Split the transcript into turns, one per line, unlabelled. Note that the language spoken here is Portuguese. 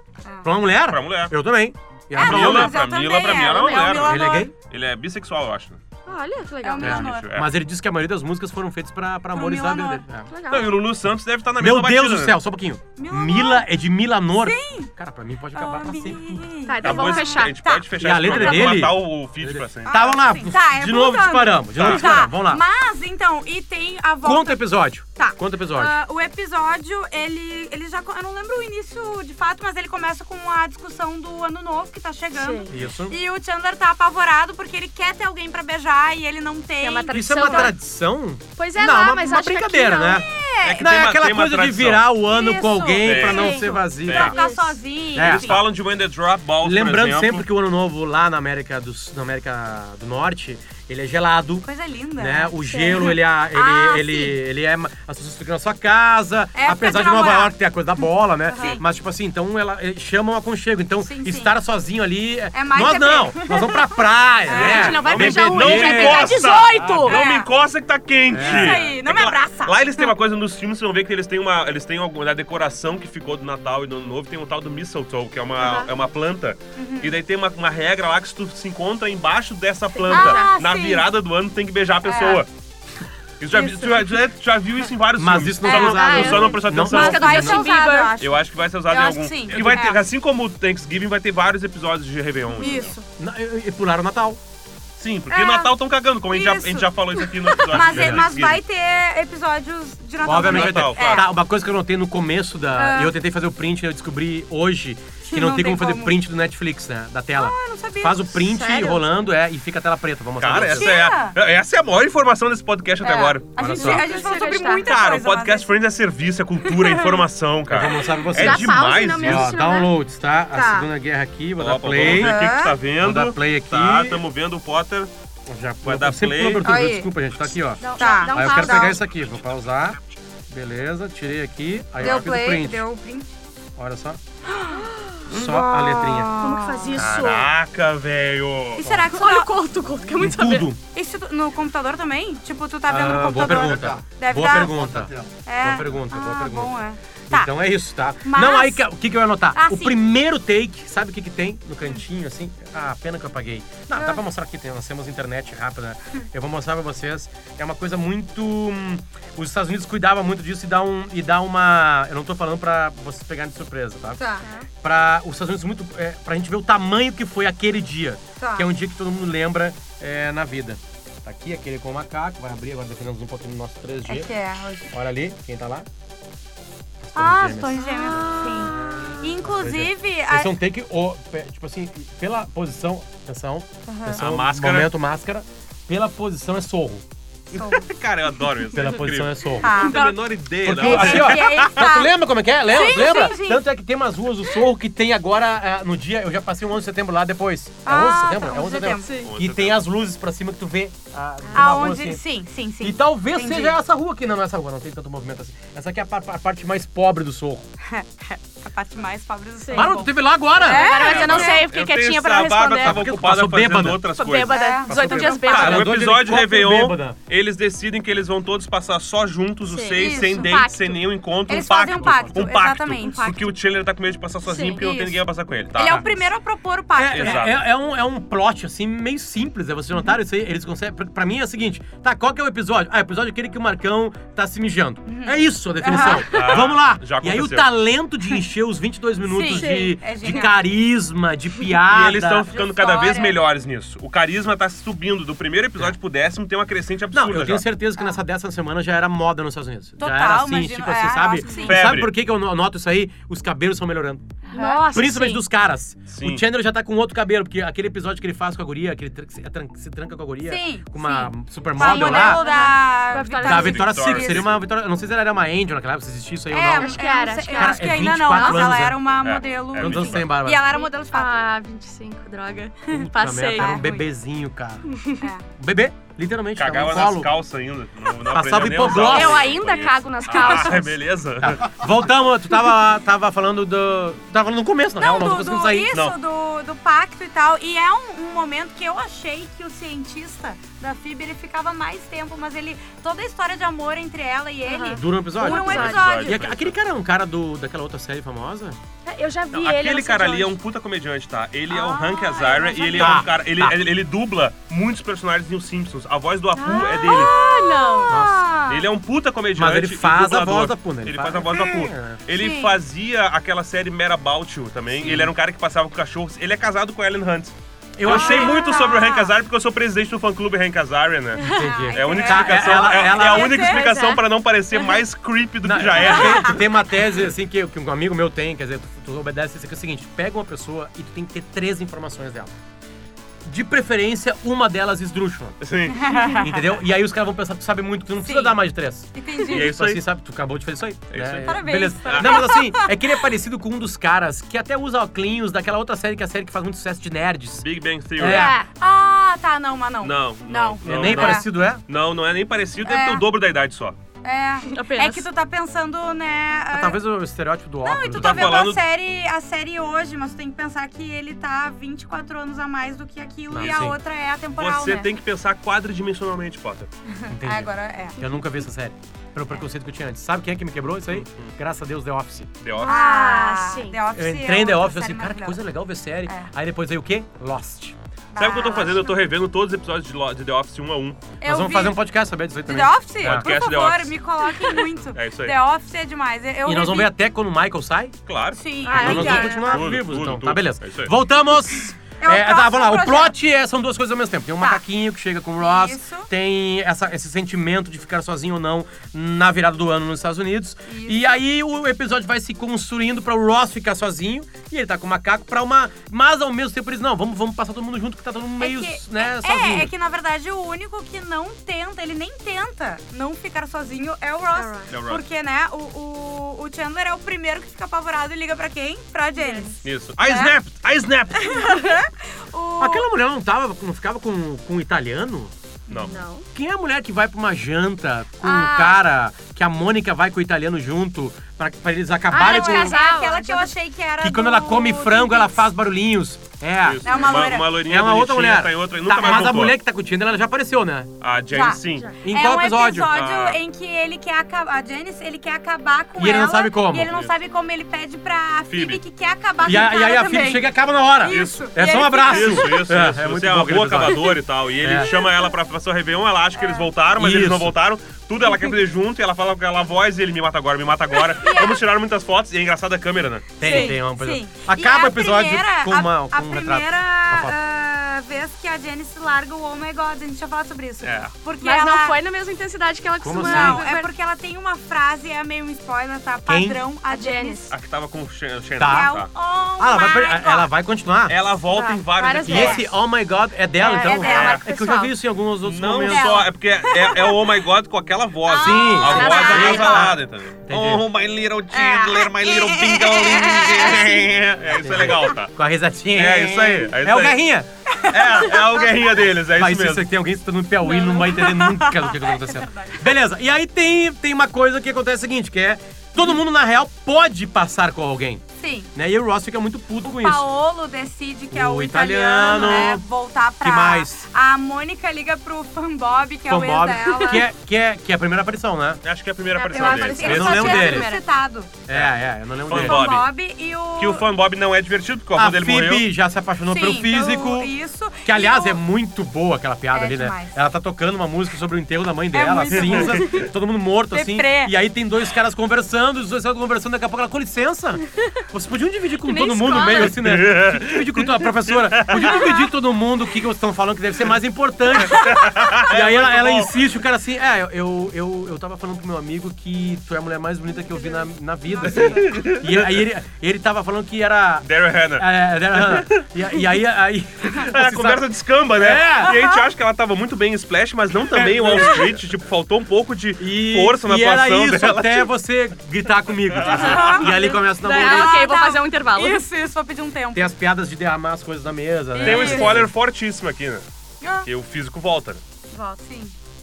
Pra uma mulher?
Pra mulher.
Eu também. E era
Ah. É,
pra
não,
homem.
mas eu
pra
também,
Mila, pra mim,
é,
ela
o
não
meu-
era.
meu
Ele é
amor.
gay?
Ele é bissexual, eu acho. né?
Olha, que legal.
É o
Esse
meu- Milanor.
bicho, é.
Mas ele disse que a maioria das músicas foram feitas pra, pra amores da
Milanor.
vida dele. É.
Que legal.
Não, e o Lulu Santos deve estar na mesma
Meu Deus
batida,
do
né?
céu, só um pouquinho.
Milanor.
Mila é de Milanor? Sim. Cara, pra mim pode acabar pra sempre.
Amei.
Tá, então
Tá bom,
vamos
a
fechar.
gente
Tá.
pode fechar
E a
esse
letra
programa pra
dele?
matar o, o feed pra sempre.
Tá, vamos lá.
sim. Tá, é
de novo
voltando.
disparamos. De novo
Tá,
disparamos. Vamos lá.
mas então, e tem a volta...
Conta o episódio.
Tá.
Conta o episódio.
Ah, o episódio, ele, ele já. co- Eu não lembro o início de fato, mas ele começa com a discussão do ano novo que tá chegando.
Sim.
Isso.
E o Chandler tá apavorado porque ele quer ter alguém pra beijar e ele não tem.
É uma tra-
Isso é uma
tradição.
tradição?
Pois é,
não,
lá,
uma,
mas
uma
acho que aqui
brincadeira,
não.
né? É que
tem
não é
uma-
aquela
tem uma
coisa de
tradição.
virar o ano com
Isso,
alguém
Tem.
pra não
isso.
ser vazio.
Pra
tá?
ficar
Isso.
sozinho.
É.
Eles falam de When the Drop Balls,
Lembrando
por exemplo.
sempre que o ano novo lá na América do, na América do Norte, ele é gelado.
Coisa linda.
Né? O gelo, ele, a- ele,
é, Ah,
ele,
sim.
ele é. ma- As pessoas ficam na sua casa.
É,
apesar
fica
de Nova
namorar.
York ter a coisa da bola, né?
Sim.
Mas, tipo assim, então ela eh, chama um aconchego. Então,
Sim, sim.
estar sozinho ali.
É mais
nós
que
não!
bem.
Nós vamos pra praia, né?
A gente não vai
Não me-
beijar um,
não
a gente vai
me
beijar
encosta.
18.
Não
É.
me encosta que tá quente. É
Isso aí, não me
que lá-
abraça.
Lá, eles têm uma coisa nos filmes, vocês vão ver que eles têm uma. Eles têm alguma da decoração que ficou do Natal e do Ano Novo, tem um tal do mistletoe, que é uma,
Aham.
é uma planta. E daí tem uma, uma regra lá que se tu se encontra embaixo dessa planta,
Ah,
na
sim.
virada do ano, tu tem que beijar a pessoa. Isso já, vi- tu já, tu já- tu já viu isso em vários
Mas
filmes.
isso não
só
vai
não,
usar,
ah,
eu
eu
só não prestou
não-
atenção.
Música
Música
do
do
Justin Bieber.
eu acho.
Eu acho que vai ser usado
Eu
em
acho
algum.
que sim.
E vai ter,
É.
assim como o Thanksgiving, vai ter vários episódios de Réveillon. entendeu?
Isso.
Não, e- E pularam o Natal.
Sim, porque
É.
o Natal estão cagando, como a gente, já, a
Isso.
gente já falou isso aqui no episódio.
Mas,
de
é- mas
Thanksgiving.
vai ter episódios de Natal
Obviamente vai
também.
ter.
Natal,
É.
Tá, uma coisa que eu notei no começo da.
Ah.
Eu tentei fazer o print, eu descobri hoje que,
Que
não,
não
tem como
tem
fazer
como. Ah,
print do Netflix, né? Da tela.
Eu não sabia.
Faz o print
Sério?
rolando, é, e fica a tela preta. Vamos mostrar
Cara,
pra
essa
vocês.
é, a,
Mentira.
essa é a maior informação desse podcast até
É.
agora.
A
Olha
gente,
só.
a gente falou sobre
Acreditar.
muita
Cara, o
coisa.
Podcast
mas
Friends é serviço, é cultura, é informação, cara.
Vamos mostrar pra
É
vocês.
Dá pausa e
demais
não me
isso.
Ó,
assiste, não, né?
downloads, tá? A
é Tá.
Segunda Guerra aqui, vou
Ó,
dar play.
Vamos ver o que, que tá
Vou
vendo.
dar play aqui.
Tá, tamo vendo o Potter.
Já
Vai
eu
dar
sempre
play.
pulo abertura,
Aí.
desculpa, gente, tá aqui, ó.
Dá um-
Tá.
dá um
Aí eu quero
pause.
pegar isso aqui, vou pausar. Beleza, tirei aqui. Aí eu
Deu
fiz o
play,
print.
deu print.
Olha só. Só a letrinha.
Como que faz isso?
Caraca, velho.
E será que isso, é
Olha o
dá-
corto, o corto, quer muito saber.
Tudo.
isso no computador também? Tipo, tu tá vendo no
Ah, boa
computador?
pergunta.
Deve
boa
dar.
pergunta.
É.
Boa pergunta, boa
Ah,
pergunta.
bom, é. Tá.
Então é isso, tá?
Mas-
Não, aí que- o que, que eu ia anotar?
Ah,
o
sim.
primeiro take, sabe o que, que tem no cantinho, assim? Ah, pena que eu apaguei. Não,
Ah.
dá pra mostrar aqui, tem, nós temos internet rápida. né? Eu vou mostrar pra vocês. É uma coisa muito. hum, Os Estados Unidos cuidavam muito disso e dá, um, e dá uma. Eu não tô falando pra vocês pegarem de surpresa, tá?
Tá.
Pra os Estados Unidos, muito. É, pra gente ver o tamanho que foi aquele dia.
Tá.
Que é um dia que todo mundo lembra é, na vida. Tá aqui aquele com o macaco, vai abrir agora, dependendo um pouquinho do nosso 3G.
É que é hoje.
Olha ali, quem tá lá? As
Ah,
torres gêmeas.
as torres gêmeas. Sim. Inclusive... a-
Esse é um take, o- pe- tipo assim, pela posição, atenção, atenção,
A máscara.
momento máscara, pela posição é sorro,
Cara, eu adoro isso.
pela
é
posição é sorro.
Tá.
Não tenho a menor ideia.
Porque
da hora.
assim, ó,
E aí
Mas tu
tá.
lembra como é que é? Lembra?
Sim,
lembra?
sim, sim.
Tanto é que tem umas ruas do Sorro que tem agora, ah, no dia, eu já passei um 11 de setembro lá depois. É 11 de
Ah,
setembro?
tá,
é 11 de setembro.
Sim.
E tem as luzes pra cima que tu vê. ah, de uma rua
Aonde...
assim.
Sim, sim, sim.
E talvez
Entendi.
seja essa rua aqui. Não, não é essa rua, não tem tanto movimento assim. Essa aqui é a, par- a parte mais pobre do Sorro.
É,
A parte mais pobre do
Ah, não, tu teve lá agora!
É?
Agora, mas eu não sei, eu fiquei
Eu
quietinha
tenho
pra não
essa- tá? a Bárbara
responder.
tava
Porque eu
ocupada
passo
fazendo
bêbada.
outras
Sou
coisas.
bêbada,
É.
18 dias
Passou bêbada.
bêbada.
Cara,
Ela
no
andou de
episódio
helicóptero
Réveillon,
bêbada.
eles decidem que eles vão todos passar só juntos os
Sim.
seis,
Isso.
sem
Um
date,
pacto.
sem nenhum encontro.
Eles
um pacto.
fazem um pacto,
Um pacto.
exatamente.
Porque o Chandler tá com medo de passar sozinho,
Sim.
porque não tem
Isso.
ninguém a passar com ele. Tá?
Ele é o primeiro a propor o pacto,
É,
né?
Exato.
é, é um, é um plot, assim, meio simples, né? Vocês notaram isso aí? Eles conseguem. pra- Pra mim é o seguinte: tá, qual que é o episódio? Ah, o episódio é aquele que o Marcão tá se mijando.
Uhum.
É isso a definição.
Ah,
Vamos lá.
já
e aí o
aconteceu.
talento de encher os 22 minutos
Sim,
de,
sim, é
de
genial.
carisma, de
E
piada.
eles estão ficando cada
história.
vez melhores nisso. O carisma tá subindo. Do primeiro episódio pro décimo tem uma crescente absurda.
Não, eu tenho
já.
certeza que nessa décima semana já era moda nos Estados Unidos. já
Total,
era assim,
imagino,
tipo
é,
assim,
eu
sabe?
acho que sim.
E Sabe
Febre.
por que que eu no- noto isso aí? Os cabelos estão melhorando.
Nossa,
Principalmente
sim.
dos caras.
Sim.
O Chandler já tá com outro cabelo, porque aquele episódio que ele faz com a guria, que ele tran- que se, tran- se tranca com a guria,
Sim, né?
com uma
A
supermodel
modelo
lá.
da...
Da Vitória
Da
Sim.
é? Tá, Vitória
Victoria's
Secret, seria uma Vitória. eu Não sei se ela era uma Angel naquela época, se existia isso aí
É,
ou não.
acho que era, acho que
eu
era.
acho que
Cara, um é
ainda não,
24
mas ela
anos, é.
era uma
É,
modelo.
é
Quantos anos tem,
E
Bárbara?
ela era modelo de fato.
Ah, 25, droga.
Puta merda,
Passei.
Era um
É.
bebezinho, cara. Um bebê, literalmente. tava
Cagava
no colo.
nas calças ainda. Não, não
Passava
aprendeu nem a usar
hipogloss.
o
Eu ainda
sabonete.
cago nas calças.
Ah, beleza.
Voltamos, tu tava, tava falando do. Tu tava falando no começo, na real,
Não,
não tô
do,
conseguindo
do,
sair.
isso,
Não.
do, do pacto e tal. E é um, um momento que eu achei que o cientista da FIB, ele ficava mais tempo, mas ele... Toda a história de amor entre ela e ele...
Dura um episódio?
Por um
Episódio.
episódio.
E aque- aquele cara é um cara do, daquela outra série famosa?
Eu já vi
Não,
ele. eu
aquele
não sei
cara
de
ali é
onde.
um puta comediante, tá? Ele é o
Ah,
Hank
eu
Azaria
não
e ele é
sabia.
um cara. Ele,
Tá.
ele, ele dubla muitos personagens nos Simpsons. A voz do Apu é dele.
Ah, não.
Ah,
Ele é um puta comediante.
Mas ele
e
faz a
dublador.
voz do Apu, né? Ele
Ele
faz-
faz a voz do Apu.
É.
Ele
Sim.
fazia aquela série Mad About You também. Ele era um cara que passava com cachorros. Ele é casado com a Ellen Hunt.
Ah,
Eu, achei
é.
muito sobre o Hank Azaria porque eu sou presidente do fã-clube Hank Azaria, né?
Entendi.
É a única
Tá,
explicação,
ela-
é- é
ela-
a única
Exato.
explicação para não parecer mais creepy do
Não,
que já é.
tem- tem, uma tese assim que, que um amigo meu tem, quer dizer, tu, tu obedece isso aqui, é o seguinte, tu pega uma pessoa e tu tem que ter três informações dela. de preferência, uma delas esdrúxula.
Sim.
entendeu? E aí os caras vão pensar, tu sabe muito, tu não precisa
Sim.
dar mais de três.
Entendi.
E é isso
Então,
aí.
assim, sabe? Tu acabou de fazer isso aí.
É isso aí.
Parabéns.
Beleza. Não, mas assim, é que ele é parecido com um dos caras que até usa óculos daquela outra série que é a série que faz muito sucesso de nerds.
Big Bang Theory.
É.
Ah, tá, não, mas não.
Não, não.
Não.
é
Não,
nem
não.
parecido, é?
Não, não é nem parecido, deve
É.
ter o dobro da idade só.
É.
Apenas.
É que tu tá pensando, né?
Ah, Talvez o estereótipo do
Não, e
óculos.
tu
né?
tá,
tá
vendo
falando-
a, série, a série hoje, mas tu tem que pensar que ele tá 24 anos a mais do que aquilo
Não,
e a
sim.
outra é atemporal,
Você
né?
tem que pensar quadridimensionalmente, Potter.
Entendi.
Ah, agora é.
Eu nunca vi essa série. Pelo preconceito que eu tinha antes. Sabe quem é que me quebrou isso aí?
Uhum.
Graças a Deus, The Office.
The Office.
Ah, sim.
The Office
Eu entrei em The
é outra
Office e assim,
série
cara, que coisa
maravilhosa.
legal ver série.
É.
Aí depois aí o quê? Lost.
Sabe o que eu tô
Ah,
fazendo? Eu tô revendo todos os episódios de Lo- de The Office um a um.
eu
Nós vamos
vi-
fazer um podcast é sobre isso aí
De
também.
The Office? Por
Podcast The
favor,
Office.
me coloquem muito.
É isso aí.
The Office é demais. Eu
E nós vamos ver
revi-
até quando o Michael sai.
Claro.
Sim.
Ah,
Mas
é
nós
legal,
vamos
né?
continuar
Tudo,
vivos,
tudo,
então.
tudo.
Tá, beleza.
É isso aí.
Voltamos!
É o
tá, vamos lá. O
próximo projeto.
plot é, são duas coisas ao mesmo tempo. Tem um
Tá.
macaquinho que chega com o Ross,
Isso.
tem essa- esse sentimento de ficar sozinho ou não na virada do ano nos Estados Unidos.
Isso.
E aí o episódio vai se construindo pra o Ross ficar sozinho e ele tá com o macaco pra uma. Mas ao mesmo tempo eles, não, vamos, vamos passar todo mundo junto que tá todo mundo
É
meio,
que-
né, sozinho.
É, é que na verdade o único que não tenta, ele nem tenta não ficar sozinho é o
o
Ross.
Ross.
É o Ross.
Porque, né, o, o, o Chandler é o primeiro que fica apavorado e liga pra quem? Pra James.
Isso. I snapped! I snapped!
O...
Aquela mulher não tava, não ficava com, com um italiano?
Não.
Não.
Quem é a mulher que vai pra uma janta com o
Ah.
cara, que a Mônica vai com o italiano junto, pra, pra eles acabarem
Ah,
com.
é casal.
aquela
a
que eu
Jada-
achei que era
Que quando
do-
ela come
do
frango, ela
Vingadores.
faz barulhinhos. É.
Isso.
É uma
Uma,
loira.
uma loirinha
É uma outra
bonitinha,
mulher.
Tá em outra e
Tá,
nunca mais
mas a
voltou.
mulher que tá com o Tinder, ela já apareceu, né?
A Jane,
Já.
sim.
Já.
Em
é
qual
um
episódio?
Ah.
em que ele quer acabar. A Janice, ele quer acabar com ela.
E ele não sabe como.
E ele não sabe como. Ele pede pra Phoebe,
Phoebe.
que quer acabar
E,
com
a,
ela.
e aí a
também.
Phoebe chega e acaba na hora.
Isso.
É
E
só um
ele fica-
abraço.
Tá. Isso, isso,
É,
isso.
é muito
Você é
bom
uma
aquele
boa
episódio.
acabadora e tal. E ele
É.
chama ela pra, pra sua Réveillon, ela acha que
É.
eles voltaram, mas eles não
Isso.
voltaram. Tudo ela quer fazer junto e ela fala com aquela voz e ele me mata agora, me mata agora. Vamos tirar muitas fotos. E é engraçada a câmera, né?
Tem,
Sim,
tem uma coisa.
sim.
Acaba
E
o
a
episódio
primeira-
com, uma,
a,
com
a
um retrato.
primeira
uma foto.
ah, vez que a Janice larga o Oh My God, a gente já falou sobre isso.
É.
Porque
Mas
ela...
não foi na mesma intensidade que ela
Como
costuma.
assim?
Não, é porque ela tem uma frase, é meio um spoiler, tá?
Quem?
Padrão, a
É A
Janice.
Janice.
Ah,
A que tava com o Chen- o Chandler.
Tá.
É o
tá.
Oh
Ah, ela vai,
My
per- ela
God.
vai continuar?
Ela volta
Tá.
em vários
Várias
E
vezes.
episódios.
esse Oh My God é dela,
É,
então?
é dela,
É que eu já
pessoal.
vi isso em alguns outros
Não
momentos.
só, é porque é, é, é o Oh My God com aquela voz.
Sim,
A
sim,
voz
sim.
anasalada, entendeu?
Entendi.
Oh, my little Chandler, my little
É.
pingaling. É, isso é legal, tá?
Com a risadinha.
É, isso aí, é isso
o
aí.
Guerrinha.
É, é o guerrinha deles, é isso
Mas se
mesmo.
você tem alguém que está no Piauí, não vai entender nunca do que está acontecendo. Beleza, e aí tem, tem uma coisa que acontece o seguinte, que é... Todo mundo, na real, pode passar com alguém,
Sim.
né? E o Ross fica muito puto com isso.
Paolo decide que é
O
o italiano,
italiano.
né? Voltar pra.
Que mais?
A Mônica liga pro Fanbob, que é o
Tom
ex
Bob,
dela.
que é, que, é, que é a primeira aparição, né?
Acho que é a primeira
É a
aparição
primeira
deles.
Eu
Ele
não
só
lembro
tinha
dele.
sido citado.
É, é, eu não lembro
Tom
O
dele.
Bob.
Fanbob e o.
Que o fanbob não é divertido, porque o avô
A
dele
Phoebe
morreu.
já se apaixonou
Sim,
pelo é físico.
pelo- isso.
Que, aliás,
E o-
é muito boa aquela piada
É
ali, né?
demais. É
Ela tá tocando uma música sobre o enterro da mãe dela,
muito
cinzas, todo mundo morto, assim.
Deprê.
E aí tem dois caras conversando, os dois caras conversando, daqui a pouco ela, com licença, vocês podiam dividir com
Que nem
todo mundo
escola.
meio, assim, né? Dividir com a professora, podiam dividir todo mundo o que, que vocês estão falando que deve ser mais importante. e aí ela,
muito
ela
bom.
insiste, o cara assim, é, eu, eu, eu, eu tava falando pro meu amigo que tu é a mulher mais bonita que eu vi na, na vida, assim. E aí ele, ele tava falando que era...
Daryl Hannah.
é, era- e, e aí... aí
É a
assim, sabe?
conversa de escamba, né?
É.
E a gente acha que ela tava muito bem em Splash, mas não também o Wall Street. Tipo, faltou um pouco de
E,
força na
e era
atuação
isso
dela.
até você gritar comigo. tá certo? e ali começa o
Daí,
namoro.
ok,
Ah,
vou
tá.
fazer um intervalo.
Isso, isso, vou pedir um tempo.
Tem as piadas de derramar as coisas na mesa, né?
Tem um
Isso.
spoiler fortíssimo aqui, né?
Ah,
Que o físico volta, né?
volta, sim.